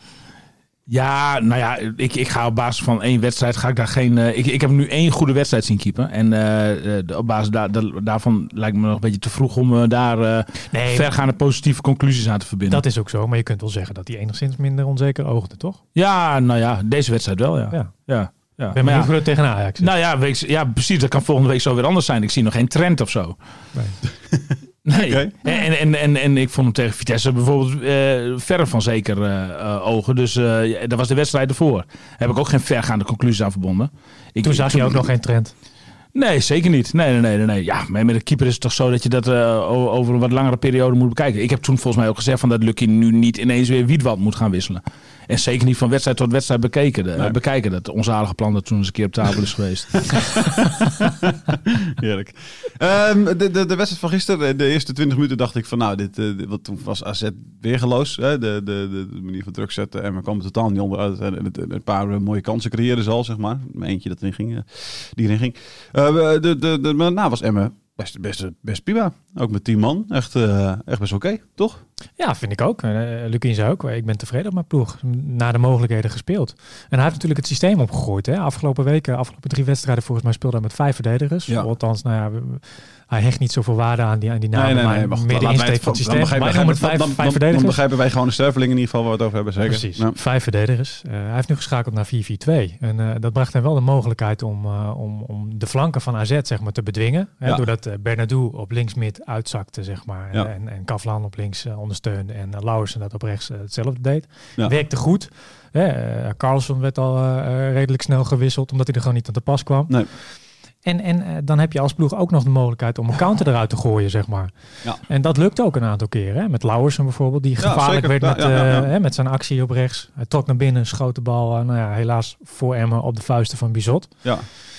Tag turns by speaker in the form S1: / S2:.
S1: Ja, nou ja, ik, ik ga op basis van één wedstrijd ga ik daar geen. eh, ik, ik heb nu één goede wedstrijd zien keeper. En eh, eh, op basis daar daar- daarvan lijkt me nog een beetje te vroeg om eh, daar eh,
S2: Nee,
S1: vergaande positieve conclusies aan te verbinden.
S2: dat is ook zo. Maar je kunt wel zeggen dat hij enigszins minder onzeker oogde, toch?
S1: Ja, nou ja, deze wedstrijd wel, ja.
S2: Ja.
S1: ja. ja.
S2: We hebben
S1: Maar ja,
S2: nu voor het tegen Ajax. is.
S1: nou ja, week, ja, precies. Dat kan volgende week zo weer anders zijn. Ik zie nog geen trend of zo.
S2: Nee.
S1: Nee.
S3: Oké.
S1: En, en, en, en ik vond hem tegen Vitesse bijvoorbeeld eh verre van zeker eh, eh, ogen. Dus eh, ja, dat was de wedstrijd ervoor. Daar heb ik ook geen vergaande conclusies aan verbonden. Ik,
S2: Toen zag je ook nog geen trend.
S1: Nee, zeker niet. Nee, nee, nee, nee, nee. Ja, maar met een keeper is het toch zo dat je dat eh, o- over een wat langere periode moet bekijken. Ik heb toen volgens mij ook gezegd van dat Lucky nu niet ineens weer Wiedwald moet gaan wisselen. En zeker niet van wedstrijd tot wedstrijd bekeken, eh,
S3: Nee.
S1: bekijken. Dat onzalige plan dat toen eens een keer op tafel is geweest.
S3: Heerlijk. Ehm, de, de, de wedstrijd van gisteren, de eerste 20 minuten dacht ik van nou, dit, eh, dit- want toen was AZ weergeloos. Hè? De, de, de, de manier van druk zetten en we kwamen totaal niet onderuit. En het- en een paar eh, mooie kansen creëerden ze al, zeg maar. Eentje dat erin ging, eh, die erin ging. Eh, we- de, de, de, maar daarna was Emmen best, best, best prima. Ook met 10 man. Echt, eh, echt best oké,
S2: Nou,
S3: toch?
S2: Ja, vind ik ook. Eh, Lukien zei ook, ik ben tevreden op mijn ploeg. Naar de mogelijkheden gespeeld. En hij heeft natuurlijk het systeem opgegooid. Hè? Afgelopen weken, afgelopen drie wedstrijden volgens mij speelde hij met vijf verdedigers.
S3: Ja.
S2: Althans, nou ja, we- we- hij hecht niet zoveel waarde aan die, aan die namen, maar
S3: wacht,
S2: meer
S3: laten
S2: de
S3: wij
S2: insteek van het
S3: dan
S2: systeem.
S3: begrijpen-
S2: Maar hij noemt
S3: dan-
S2: vijf,
S3: dan-
S2: vijf
S3: dan, dan
S2: verdedigers.
S3: begrijpen wij gewoon de stervelingen in ieder geval waar we het over hebben, zeker.
S2: Precies,
S3: Ja.
S2: vijf verdedigers. Eh, hij heeft nu geschakeld naar 4-4-2. En eh, dat bracht hem wel de mogelijkheid om, eh, om, om de flanken van AZ zeg maar, te bedwingen. Hè,
S3: Ja.
S2: Doordat eh, Bernardo op linksmid uitzakte zeg maar,
S3: Ja.
S2: en, en Kavlan op links eh, ondersteunde. En eh, Lauwersen dat op rechts eh, hetzelfde deed.
S3: Ja.
S2: Werkte goed. Hè, eh, Carlson werd al eh, eh, redelijk snel gewisseld, omdat hij er gewoon niet aan te pas kwam.
S3: Nee.
S2: En, en eh, dan heb je als ploeg ook nog de mogelijkheid om een counter eruit te gooien, zeg maar.
S3: Ja.
S2: En dat lukt ook een aantal keren. Hè? Met Lauwersen bijvoorbeeld, die
S3: Ja,
S2: gevaarlijk
S3: zeker.
S2: werd
S3: Ja,
S2: met,
S3: ja, ja, ja.
S2: eh, hè, met zijn actie op rechts. Hij trok naar binnen, schoot de bal, eh, nou ja, helaas voor Emmen op de vuisten van Bizot.
S3: Ja.